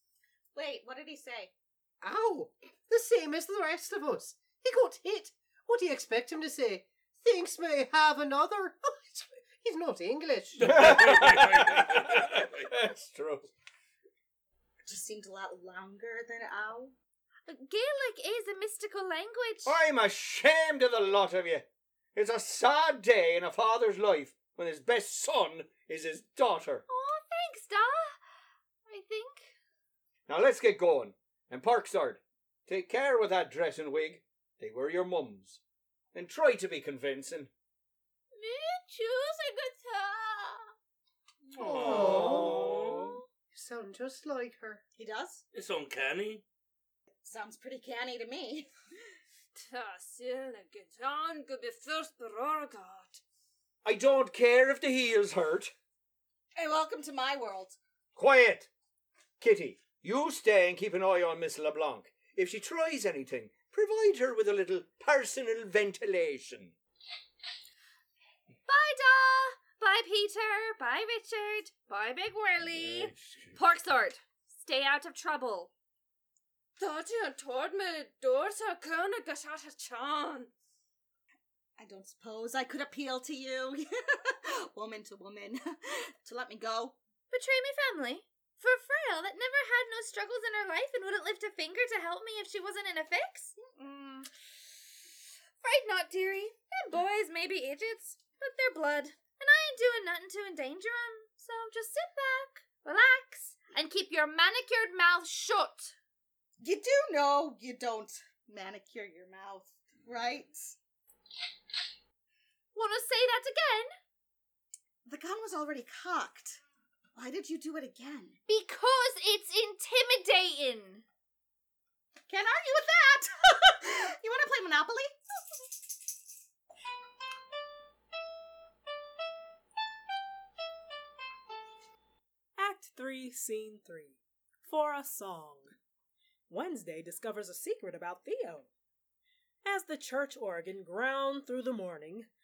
Wait, what did he say? Ow! The same as the rest of us. He got hit. What do you expect him to say? Thinks may have another. Oh, He's not English. That's true. It just seemed a lot longer than ow. Uh, Gaelic is a mystical language. I'm ashamed of the lot of you. It's a sad day in a father's life when his best son is his daughter. Aw, Oh, thanks, Da. I think. Now let's get going. And Parksard, take care with that dress and wig. They were your mum's. And try to be convincing. Me choose a guitar. Aww. You sound just like her. He does? It's uncanny. Sounds pretty canny to me. Tassin a guitar could be first Beauregard. I don't care if the heels hurt. Hey, welcome to my world. Quiet! Kitty, you stay and keep an eye on Miss LeBlanc. If she tries anything, provide her with a little personal ventilation. Bye, Da. Bye, Peter. Bye, Richard. Bye, Big Whirly. Porksword, stay out of trouble. Thought you told me doors are gonna get out of town. I don't suppose I could appeal to you, woman to woman, to let me go. Betray me family? For Frail, that never had no struggles in her life and wouldn't lift a finger to help me if she wasn't in a fix? Mm-mm. Afraid not, dearie. Them boys may be idiots, but they're blood. And I ain't doing nothing to endanger 'em. So just sit back, relax, and keep your manicured mouth shut. You do know you don't manicure your mouth, right? Want to say that again? The gun was already cocked. Why did you do it again? Because it's intimidating. Can't argue with that. you want to play Monopoly? Act 3, Scene 3. For a Song. Wednesday discovers a secret about Theo. As the church organ ground through the morning,